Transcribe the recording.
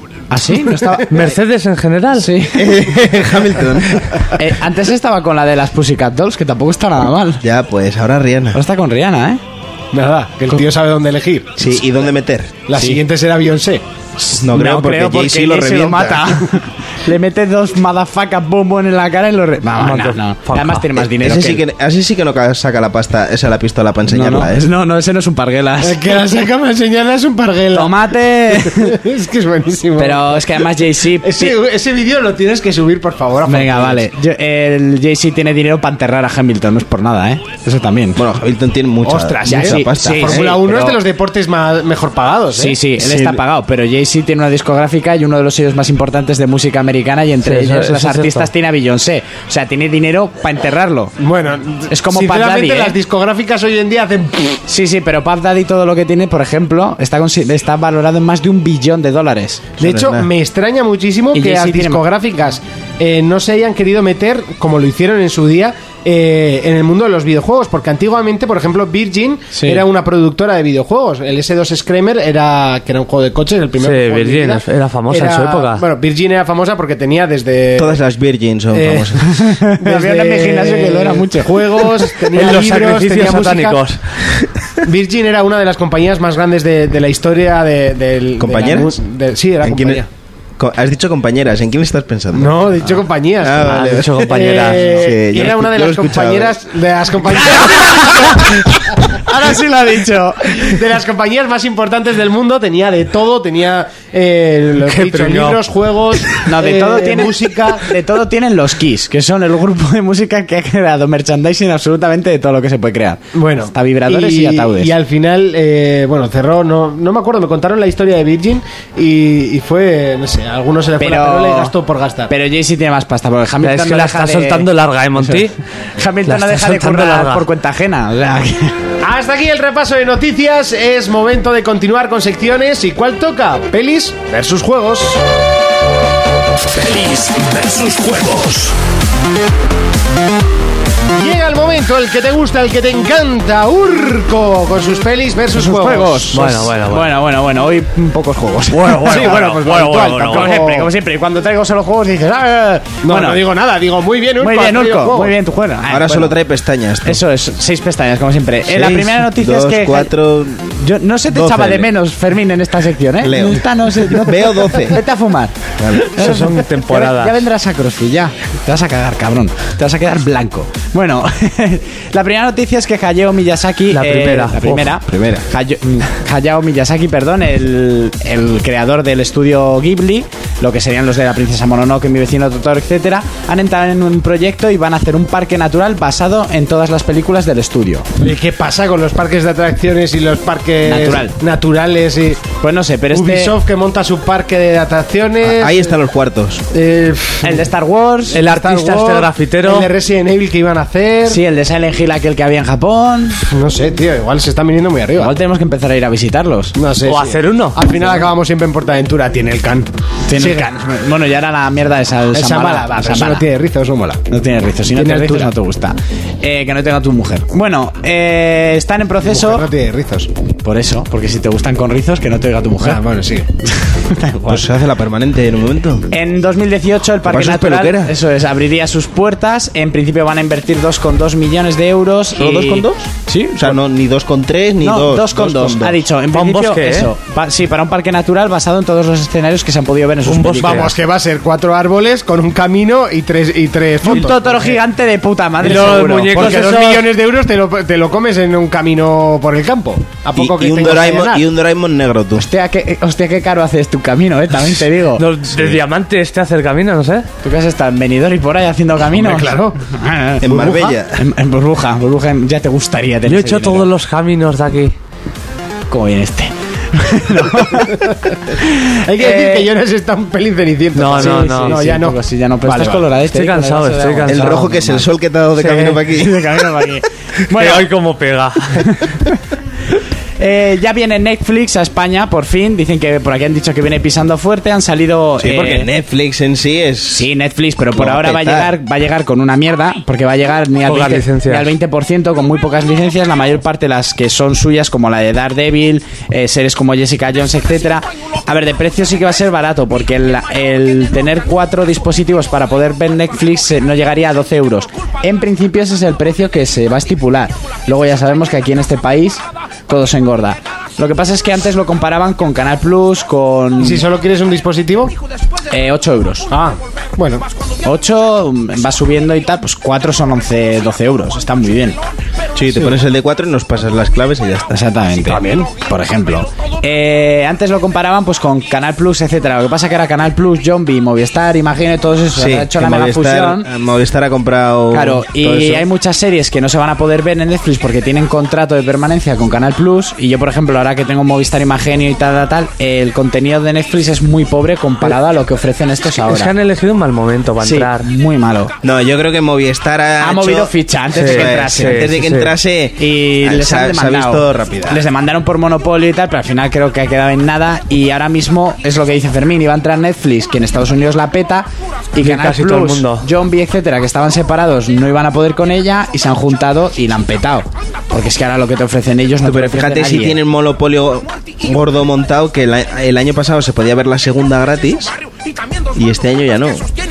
¿Ah, sí? ¿No estaba? Mercedes en general. Sí. Hamilton. Eh, antes estaba con la de las Pussycat Dolls, que tampoco está nada mal. ya, pues ahora Rihanna. Ahora está con Rihanna, ¿eh? Nada, que el tío sabe dónde elegir. Sí, ¿y dónde meter? La siguiente será Beyoncé. No creo, porque Jay-Z lo Jay-Z revienta. mata. Le mete dos motherfuckers bombón en la cara y lo re... Vamos, no, no. Motherfucker. Además tiene más dinero E-, Ese que sí que, él. así sí que no ca- saca la pasta, esa la pistola para no, enseñarla, no, ¿eh? es- no, no, ese no es un parguelas. El que la saca más señala es un parguela. ¡Tomate! es que es buenísimo. Pero es que además Jay-Z... Ese, ese vídeo lo tienes que subir, por favor. a Venga, Fortnite. vale. Yo- el Jay-Z tiene dinero para enterrar a Hamilton, no es por nada, ¿eh? Eso también. Bueno, Hamilton tiene mucha, Ostras, mucha ¿eh? Sí, pasta. sí, sí. Fórmula 1 es pero- de los deportes más, mejor pagados, ¿eh? Sí, sí, él Sí. está pagado, pero Jay-Z tiene una discográfica y uno de los sellos más importantes de música americana y entre Sí, eso- ellos eso las es artistas cierto. tiene a Beyoncé. O sea, tiene dinero para enterrarlo. Bueno, Es como Bad sinceramente Daddy, ¿eh? las discográficas hoy en día hacen... Sí, sí, pero Puff Daddy todo lo que tiene, por ejemplo, está, consi- está valorado en más de un billón de dólares. De hecho, me extraña muchísimo Y que Jay-Z las tiene- discográficas eh, no se hayan querido meter, como lo hicieron en su día, eh, en el mundo de los videojuegos. Porque antiguamente, por ejemplo, Virgin Sí. era una productora de videojuegos. El S2 Screamer era, que era un juego de coches, el primer Sí, juego de mi Virgin vida. era famosa en su época. Bueno, Virgin era famosa porque tenía desde... Todas las Virgins son Eh, famosas. desde Había una en mi gimnasio que lo era mucho. Juegos, tenía En los libros, sacrificios tenía música. satánicos. Virgin era una de las compañías más grandes de, de la historia de, del... de ¿Compañeras? la mu- de- sí, era ¿En quién- compañía. co- Has dicho compañeras, ¿en quién estás pensando? No, he dicho compañías. Ah, vale. Ha dicho compañeras. Eh, Sí, yo era lo una de escu- yo las lo he escuchado. compañeras de las compañías Ahora sí lo ha dicho. de las compañías más importantes del mundo tenía de todo tenía eh, los Qué dicho, pringao. libros juegos No, de eh, todo tienen música De todo tienen los Kiss, que son el grupo de música que ha creado merchandising absolutamente de todo lo que se puede crear. bueno hasta vibradores y, ataúdes. y al final eh, bueno cerró no, no me acuerdo me contaron la historia de Virgin y, y fue no sé a algunos se le fue la pero perola y gastó por gastar Pero Jay-Z tiene más pasta, porque Hamilton Es que no la deja está de- soltando larga, ¿eh, Monty? La Hamilton no deja está de soltando currar larga. por cuenta ajena. o sea, que- hasta aquí el repaso de noticias es momento de continuar con secciones y cuál toca pelis versus juegos Pelis versus juegos. Llega el momento, el que te gusta, el que te encanta, Urco, con sus pelis versus Sus juegos. juegos. Bueno, bueno, bueno. Bueno, bueno, bueno, hoy pocos juegos. bueno, Sí, bueno, pues lo bueno, habitual, bueno, tampoco- bueno. Como siempre, como siempre. Cuando traigo solo juegos dices, "Ah, eh". No, Bueno, no digo nada, digo muy bien, Urco. Muy has bien, traído Urco, juego. muy bien tu juego. Ah, Ahora bueno. solo trae pestañas. tú. Eso es, seis pestañas, como siempre. Eh, la Seis, primera noticia dos, es que. cuatro, Yo no se te doce. echaba de menos, Fermín, en esta sección, ¿eh? Leo. Esta no se- no- Veo doce. Vete a fumar. Vale. Esas son Ya, temporadas. vendrás a CrossFit, ya. Te vas a cagar, cabrón. Te vas a quedar blanco. Bueno, la primera noticia es que Hayao Miyazaki. La eh, primera. la primera. Uf, primera. Hayo- Hayao Miyazaki, perdón, el, el creador del estudio Ghibli, lo que serían los de la princesa Mononoke, mi vecino Totoro, etcétera, han entrado en un proyecto y van a hacer un parque natural basado en todas las películas del estudio. ¿Y qué pasa con los parques de atracciones y los parques Natural. naturales? Y Pues no sé, pero este Ubisoft que monta su parque de atracciones. Ah, Ahí están los cuartos. Eh, pf, el de Star Wars, El artista Star Wars, este grafitero. El de Resident Evil que iban a hacer. sí, el de Silent Hill aquel que había en Japón. No sé, tío, igual se están viniendo muy arriba. Igual tenemos que empezar a ir a visitarlos. No sé. O hacer uno. Al final acabamos siempre en Portaventura, tiene el can. Tiene- Sigue. Bueno, ya era la mierda de esa, El Shambhala, va, pero eso no tiene rizo, eso mola. No tiene rizos, si no Tiene tiene rizos altura. no te gusta. Eh, que no tenga tu mujer. Bueno, eh, están en proceso. Mujer no tiene rizos. Por eso, porque si te gustan con rizos, que no te oiga tu mujer. Ah, bueno, sí. Da igual. Pues se hace la permanente en un momento. En 2018 el Parque Además, es Natural peluquera. eso es, abriría sus puertas. En principio van a invertir 2,2 millones de euros. ¿Solo y- 2,2? Sí, O sea, no, ni dos con tres, ni no, dos. 2,2. Ha dicho, en Para un principio bosque, ¿eh? eso. Pa- sí, para un parque natural basado en todos los escenarios que se han podido ver en sus Un bosque. películas. Vamos, que va a ser cuatro árboles con un camino y tres, y tres Un fotos. totoro gigante de puta madre. Y los seguro. muñecos Porque dos esos- millones de euros te lo, te lo comes en un camino por el campo. ¿A Y, poco que y un tengas que Doraemon, ganar? y un Doraemon negro, tú. Hostia, qué, hostia, qué caro haces tu camino, eh. También te digo. No, De diamante este hace el camino, no sé. ¿Tú qué has estado en Benidorm y por ahí haciendo camino? Hombre, claro. En Marbella. En, en burbuja, burbuja, en- ya te gustaría tener Yo he ese hecho dinero. todos los caminos de aquí. Como bien este. Hay que decir Eh, que Jonas está un pelín ceniciento. No, Sí, no, Eh, sí, no. no, ya no. Si ya no, pero Vale, estás vale. colorado, este, Estoy cansado, colorado, estoy se da cansado. El rojo que es el sol que te ha dado de Sí. camino para aquí. De camino para aquí. Bueno, Bueno, hoy cómo pega. eh, ya viene Netflix a España, por fin. Dicen que por aquí han dicho que viene pisando fuerte. Han salido. Sí, eh, porque Netflix en sí es. Sí, Netflix, pero por Lo va a ahora va a petar. llegar, va a llegar con una mierda, porque va a llegar ni al, Pocas 20, licencias. ni al 20%, con muy pocas licencias, la mayor parte las que son suyas, como la de Daredevil, eh, series como Jessica Jones, etcétera. A ver, de precio sí que va a ser barato, porque el, el tener cuatro dispositivos para poder ver Netflix eh, no llegaría a 12 euros. En principio ese es el precio que se va a estipular. Luego ya sabemos que aquí en este país todo se engorda. Lo que pasa es que antes lo comparaban con Canal Plus, con Si solo quieres un dispositivo. eh, 8 euros. Ah, bueno. 8 va subiendo y tal, pues 4 son 11, 12 euros. Está muy bien. Sí, te pones el de 4 y nos pasas las claves y ya está. Exactamente. También. Por ejemplo. Eh, antes lo comparaban pues con Canal Plus, etcétera. Lo que pasa que era Canal Plus, Zombie, Movistar, imagínate todos esos. Sí, ha hecho que la mega Movistar, fusión. eh, Movistar ha comprado. Claro, todo y eso. hay muchas series que no se van a poder ver en Netflix porque tienen contrato de permanencia con Canal Plus. Y yo, por ejemplo, ahora que tengo Movistar Imagenio y tal, tal, tal, el contenido de Netflix es muy pobre comparado a lo que ofrecen estos ahora. Es que han elegido un mal momento para Sí, entrar. muy malo. No, yo creo que Movistar ha. Ha hecho- movido ficha antes de Sí, que entrase. sí, antes de sí, que sí. entrase. y ah, les se, han ha- se ha demandado. visto rápida. Les demandaron por monopolio y tal, pero al final creo que ha quedado en nada. Y ahora mismo es lo que dice Fermín: iba a entrar Netflix, que en Estados Unidos la peta, y Canal casi Plus, todo el mundo. Zombie, etcétera, que estaban separados, no iban a poder con ella y se han juntado y la han petado. Porque es que ahora lo que te ofrecen ellos no te Pero ofrece fíjate si nadie. tienen monopolio gordo montado que el, a- el año pasado se podía ver la segunda gratis y este año ya no.